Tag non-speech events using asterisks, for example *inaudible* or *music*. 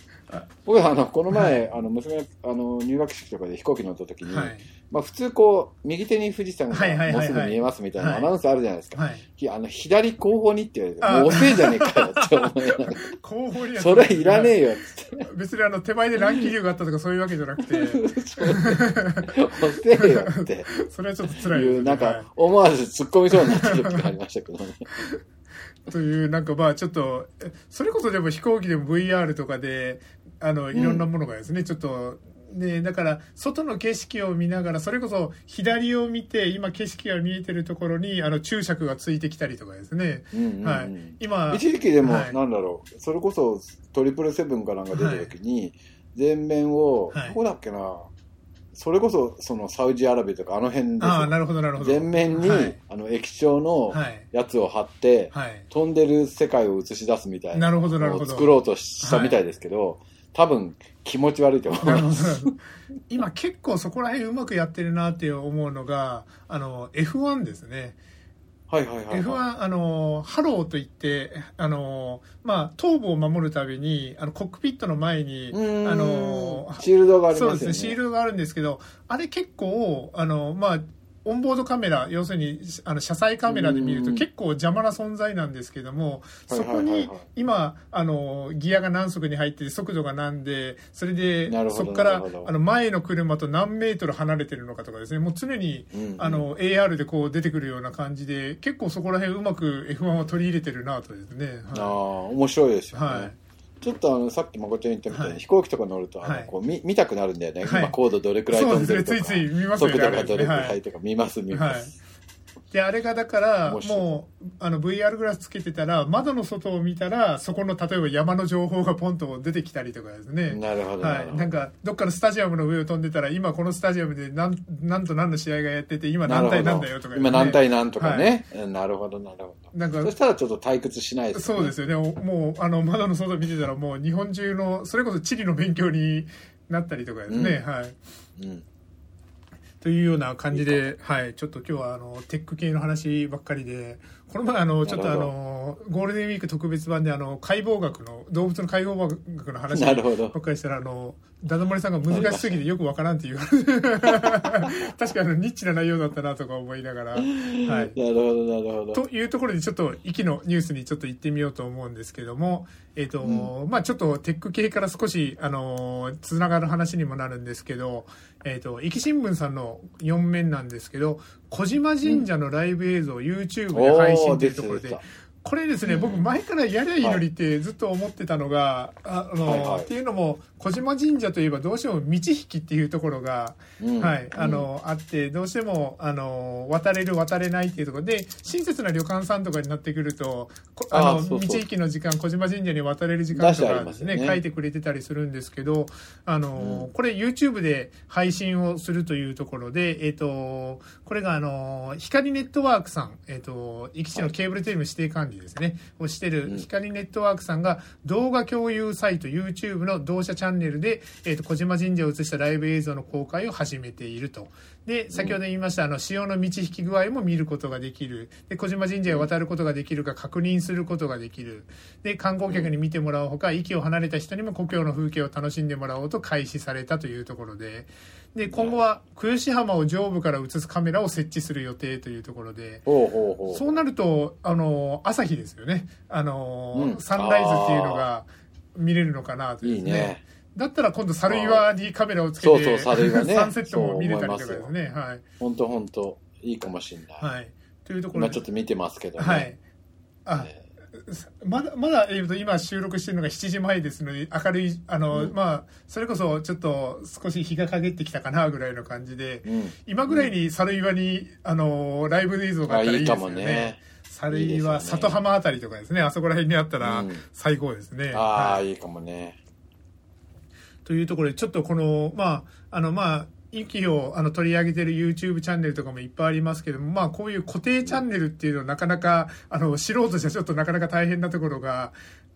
僕あのこの前、あの娘があの入学式とかで飛行機乗った時 *laughs* に、はいまあ、普通こう右手に富士山がはいはいはいはいもうすぐ見えますみたいなはいアナウンスあるじゃないですか、はいひあの左後方にって言われてあもう遅えじゃねえかよって *laughs* 思いなが後方にらそれいらねええよっつって別にあの手前で乱気流があったとかそういうわけじゃなくて遅えよってそれはちょっと辛いですいねうなんはいか思わず突っ込みそうになった時がありましたけどねというなんかまあちょっとえそれこそでも飛行機でも VR とかであのいろんなものがですね、ちょっと。ね、だから外の景色を見ながらそれこそ左を見て今景色が見えてるところにあの注釈がついてきたりとかですね、うんうんうんはい、今一時期でも、はいなんだろうそれこそトリプルセブンかなんか出た時に、全面を、はいどこだっけなそれこそそのサウジアラビアとかあの辺ですよああなるほどなるほど全面に、はいあの液晶のはいやつを貼って、はい飛んでる世界を映し出すみたいななるほどなるのほをど作ろうとしたみたいですけど、多分気持ち悪いと思いなるまほどす。 *laughs* 今結構そこら辺うまくやってるなって思うのがあの F1 ですねはいはいはい、はい。 F1 あのハローといってあの、まあ、頭部を守るためにあのコックピットの前にうーんあのシールドがありそますようね。ですねシールドがあるんですけどあれ結構あの、まあ、オンボードカメラ要するにあの車載カメラで見るうとん結構邪魔な存在なんですけどもはそいはいこはいはいに今あのギアが何速に入ってて速度が何でそれでなるほどそこからなるほどあの前の車と何メートル離れてるのかとかですねもう常にうんあの AR でこう出てくるような感じで結構そこら辺うまく F1 を取り入れてるなとですね。はいああ、面白いですよね。はいちょっとあのさっきまこちゃん言ったみたいに、はい飛行機とか乗るとあの、はいこう見見たくなるんだよね、はい今高度どれくらいそ飛うんでですねるとつか、いつい見ますよね速度あれがどれくはらいいとか見ます見まはいす、。で、あれがだから、面白いもう、あの、VR グラスつけてたら、窓の外を見たら、そこの、例えば山の情報がポンと出てきたりとかですね。なるほど、なはるほい。どなんか、どっかのスタジアムの上を飛んでたら、今このスタジアムで何、なんと何の試合がやってて、今何対何だよとか、今何。対何とかね、うんなるほどなるほどなんかそしたらちょっと退屈しないですねそうですよね。おもう、あの、窓の外見てたら、もう日本中の、それこそ地理の勉強になったりとかですね。はい。うんというような感じで、はい、ちょっと今日はあのテック系の話ばっかりで、この前あのちょっとあなるほどのゴールデンウィーク特別版であの解剖学の動物の解剖学の話ば *laughs* なっるほどかりしたらあのダダ漏れさんが難しす *laughs* ぎてよくわからんっていう *laughs* 確かにあのニッチな内容だったなとか思いながら、はい。なるほどなるほどというところでちょっと息のニュースにちょっと行ってみようと思うんですけども、えっとまあ、ちょっとテック系から少し、あのーつながる話にもなるんですけど、えっと生き新聞さんの4面なんですけど小島神社のライブ映像を YouTube で配信というところで。おー出てたこれですね、僕前からやりゃいいのにってずっと思ってたのが、ああのーはいはいっていうのも小島神社といえばどうしても道引きっていうところが、うんはい、あの、あって、どうしても、あの、渡れる、渡れないっていうところで、親切な旅館さんとかになってくると、こあの、あそうそう道行きの時間、小島神社に渡れる時間と出してあかりでますすね、よね書いてくれてたりするんですけど、あの、これ YouTube で配信をするというところで、えっ、と、これがあの、光ネットワークさん、えっ、と、行き地のケーブルテレビの指定管理ですね、をしてる光ネットワークさんが動画共有サイト YouTube の同社チャンネルで、えっ、と、小島神社を映したライブ映像の公開を始めていると。で、先ほど言いました、あの、潮の満ち引き具合も見ることができる。で、小島神社へ渡ることができるか確認することができる。で、観光客に見てもらうほか、息を離れた人にも故郷の風景を楽しんでもらおうと開始されたというところで、で、今後は、久吉浜を上部から映すカメラを設置する予定というところで、ほうほうほうそうなると、あの、朝日ですよね。あのう、んサンライズっていうのが見れるのかなといういいねだったら今度、猿岩にカメラをつけて、そうそう猿岩ねサンセットも見れたりとかですそう思ね。はい。本当本当いいかもしれない、はい。というところ今で。ちょっと見てますけどね、はい。あ、まだ、まだ、えっと、今収録してるのが7時前ですので、明るい、あの、うんまあ、それこそ、ちょっと少し日が陰ってきたかな、ぐらいの感じで、うん今ぐらいに猿岩に、あの、ライブ映像がああったらいいいいでかすよもね。ね猿入りは里浜あたりとかですね、あそこら辺にあったらうん最高ですね。ああ、はいいかもね。というところで、ちょっとこの、まあ、あの、まあ、息をあの取り上げてる YouTube チャンネルとかもいっぱいありますけども、まあ、こういう固定チャンネルっていうのはなかなか、あの、素人じゃちょっとなかなか大変なところが